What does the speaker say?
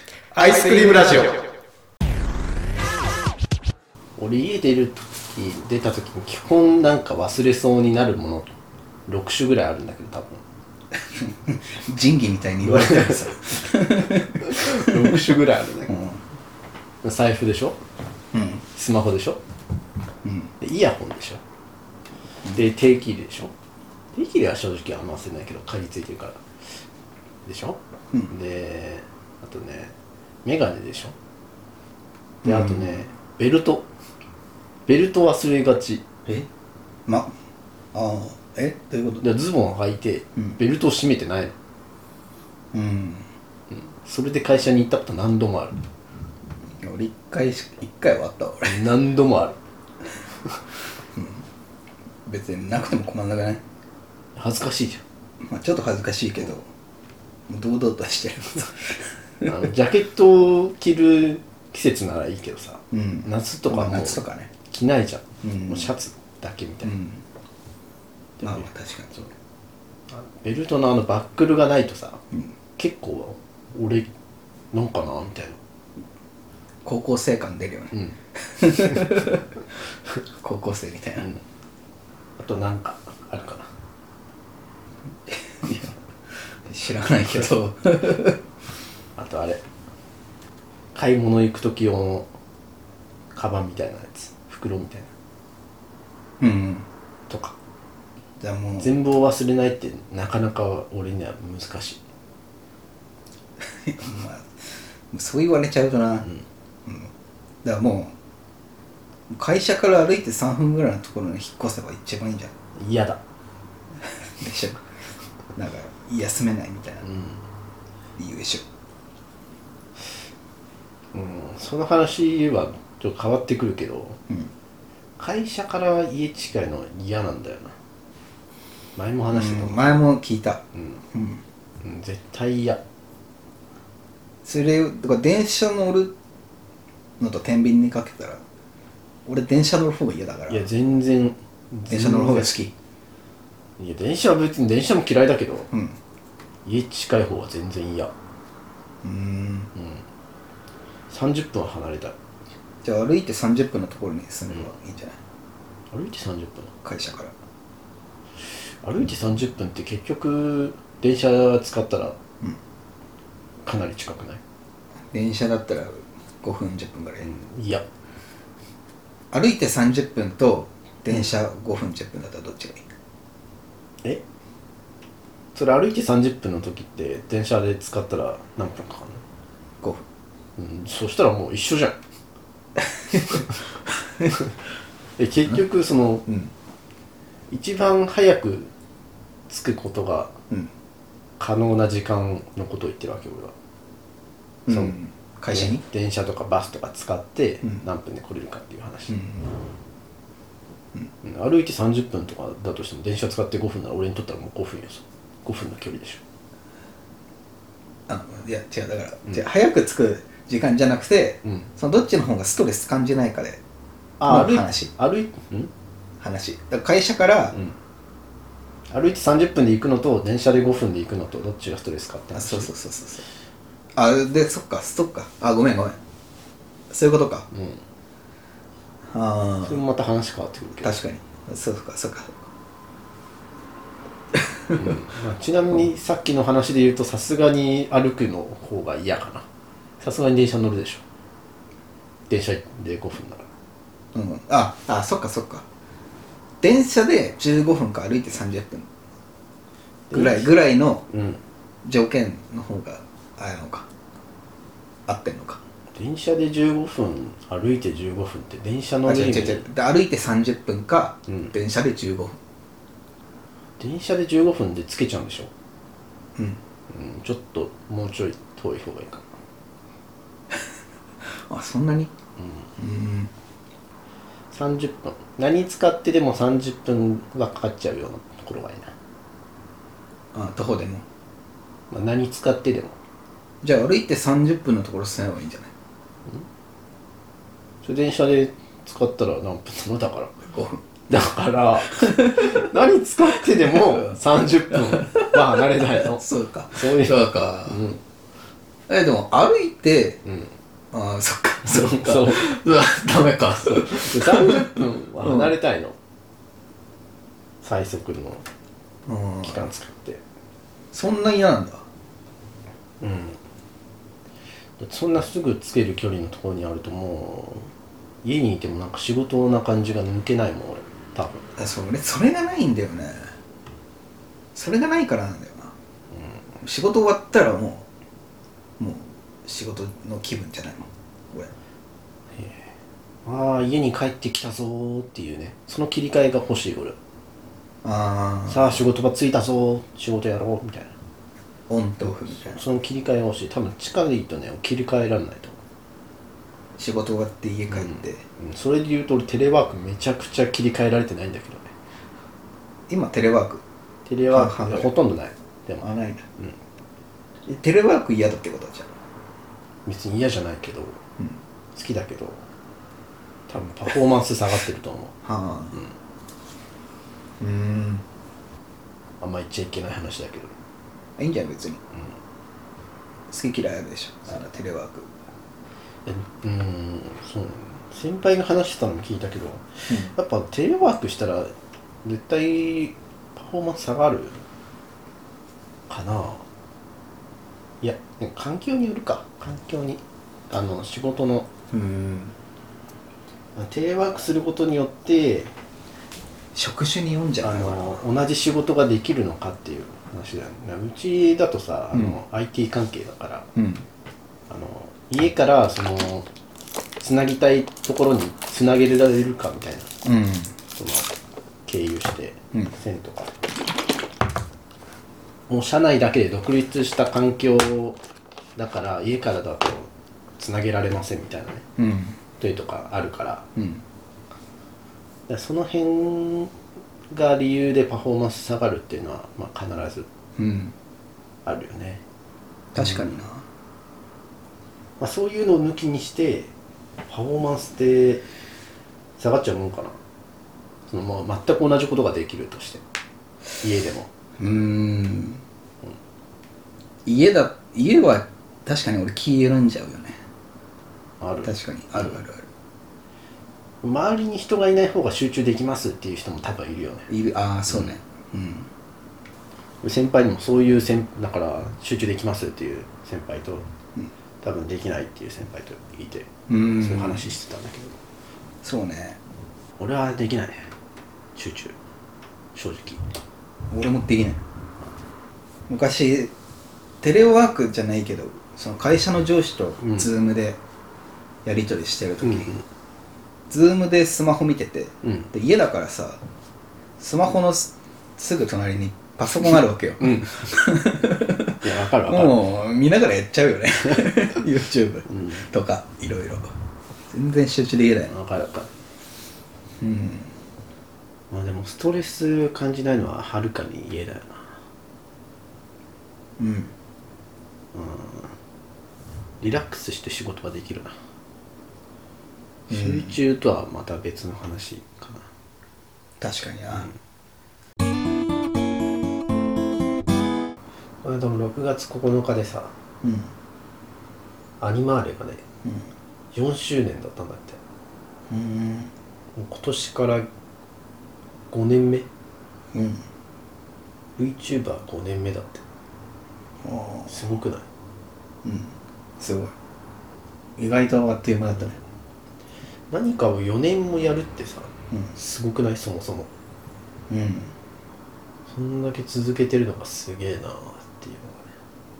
アイスクリームラジオ俺家出る時出た時に基本なんか忘れそうになるもの6種ぐらいあるんだけど多仁義みたいに言われてるさ分6種ぐらいあるんだけうんど財布でしょうんスマホでしょうんでイヤホンでしょで定期入れでしょ定期入れは正直あんま忘れないけど鍵ついてるからでしょ、うんであとねメガネでしょであとね、ベルトベルト忘れがちえまああえどういうことでズボン履いてうんベルトを締めてないの、うんそれで会社に行ったこと何度もある俺一回し一回はあったわ俺何度もある別になくても困んなくない、恥ずかしいじまあ、ちょっと恥ずかしいけどもう堂々としてるゃんあのジャケットを着る季節ならいいけどさ、うん夏とかまあも夏とかね着ないじゃん、うんもうシャツだけみたういな、んでまあもまあ確かにそうベルトのあのバックルがないとさ、うん結構俺なんかなみたいな高校生感出るよね、うん、高校生みたいな、うんあとなんかあるかな知らないけどあとあれ買い物行く時用のカバンみたいなやつ袋みたいなうんとかじゃあもう全部を忘れないってなかなか俺には難しいまあ、そう言われちゃうとな、うんだからもう会社から歩いて3分ぐらいのところに引っ越せば一番いいんじゃん嫌だでしょなんか休めないみたいなう理由でしょん、うん、その話はちょっと変わってくるけどうん会社から家近いのは嫌なんだよな前も話してたもん、前も聞いた、うんうん、うん絶対嫌それとか電車乗るのと天秤にかけたら俺電車乗る方が嫌だからいや全然電車乗る方が好きいや電車は別に電車も嫌いだけどうん家近い方は全然嫌うんうーん30分は離れたいじゃあ歩いて30分のところに住めばいいんじゃない、歩いて30分会社から歩いて30分って結局電車使ったらうんかなり近くない、電車だったら5分10分ぐらい、いや歩いて30分と電車5分10分だったらどっちがいいえそれ歩いて30分の時って電車で使ったら何分かかんの ?5 分うん、そしたらもう一 緒じゃんえ結局そのうん一番早く着くことがうん可能な時間のことを言ってるわけ俺はうん、そう会社にね電車とかバスとか使ってうん何分で来れるかっていう話、うんうん歩いて30分とかだとしても電車使って5分なら俺にとったらもう5分よさ5分の距離でしあいや違うだから、うんじゃあ早く着く時間じゃなくてょ、うん、そのどっちの方がストレス感じないかであの歩い話歩いうん話だから会社から、うん、歩いて30分で行くのと電車で5分で行くのとどっちがストレスかってあ話そうそうそうそうそうあでそっかそっかあごめんごめんそういうことかう、ん、あそれあもまた話変わってくるけど確かにそうかそうかうんまあちなみにさっきの話で言うとさすがに歩くの方が嫌かなさすがに電車乗るでしょ電車で5分ならうんああそっかそっか電車で15分か歩いて30分ぐらいぐらいのうん条件の方があれなのか合ってんのか電車で15分歩いて15分って電車乗ある違う意違う味違うで歩いて30分か、うん電車で15分電車で15分でつけちゃうんでしょ、うんうん、ちょっともうちょい遠い方がいいかなあそんなにうん30分何使ってでも30分はかかっちゃうようなところがいいな、あ徒歩でもまあ、何使ってでもじゃあ歩いて30分のところ住めばいいんじゃないそれ電車で使ったら何分なのだから5分 だから何使ってでも30分は離れないのそうかそういうそうかうんえでも歩いてうんああそっかそっかそううわダメかそう30分は離れたいの、最速のうん期間作ってそんな嫌なんだうんだってそんなすぐつける距離のところにあるともう家にいてもなんか仕事な感じが抜けないもん俺多分あそれそれがないんだよねそれがないからなんだよな、仕事終わったらもうもう仕事の気分じゃないもん俺ああ家に帰ってきたぞーっていうねその切り替えが欲しい俺ああさあ仕事場着いたぞー仕事やろうみたいなオンとオフみたいなその切り替えが欲しい多分近いとね切り替えられないと思仕事終わって家帰って、う、うん、それで言うと俺テレワークめちゃくちゃ切り替えられてないんだけどね今テレワークテレワ半ー々クほとんどないでもあないな、えテレワーク嫌だってことじゃん別に嫌じゃないけど、うん好きだけど多分パフォーマンス下がってると思うはあうんんあんま言っちゃいけない話だけどいいんじゃん別に、好き嫌いあるでしょそんなテレワーク、えうーんそう先輩が話してたのも聞いたけどやっぱテレワークしたら絶対パフォーマンス下がるかないやでも環境によるか環境にあの仕事のうんテレワークすることによって職種によんじゃあないかなの同じ仕事ができるのかっていう話だよねうちだとさあの、IT 関係だからうんあの家からそのつなぎたいところにつなげられるかみたいなうんその経由してうん線とか、もう社内だけで独立した環境だから家からだとつなげられませんみたいなねうんというとかあるからだかうんらその辺が理由でパフォーマンス下がるっていうのは、まあ、必ずうんあるよね、確かになまあ、そういうのを抜きにしてパフォーマンスって下がっちゃうもんかなそのもう全く同じことができるとして家でもうん家だ家は確かに俺気緩んじゃうよねある確かにあるあるある周りに人がいない方が集中できますっていう人も多分いるよねいるああそうねうん先輩にもそういう先だから集中できますっていう先輩と、多分できないっていう先輩といて、うんそういう話してたんだけどそうね俺はできないね集中正直俺もできない昔テレワークじゃないけどその会社の上司とうん Zoom でやり取りしてる時うんに、Zoom でスマホ見ててうんで家だからさスマホのすすぐ隣にパソコンあるわけようんいやわかるわかる もう見ながらやっちゃう よね YouTube うんとかいろいろ全然集中できないなわかるわかるうんまあでもストレス感じないのははるかに家だよなうんリラックスして仕事ができるなうん集中とはまた別の話かな、確かになこの間も6月9日でさうんアニマーレがねうん4周年だったんだってうんもう今年から5年目うん VTuber5 年目だってあーすごくないうんすごい意外とあっという間だったね何かを4年もやるってさうすごくないそもそもんうんそんだけ続けてるのがすげえなっていう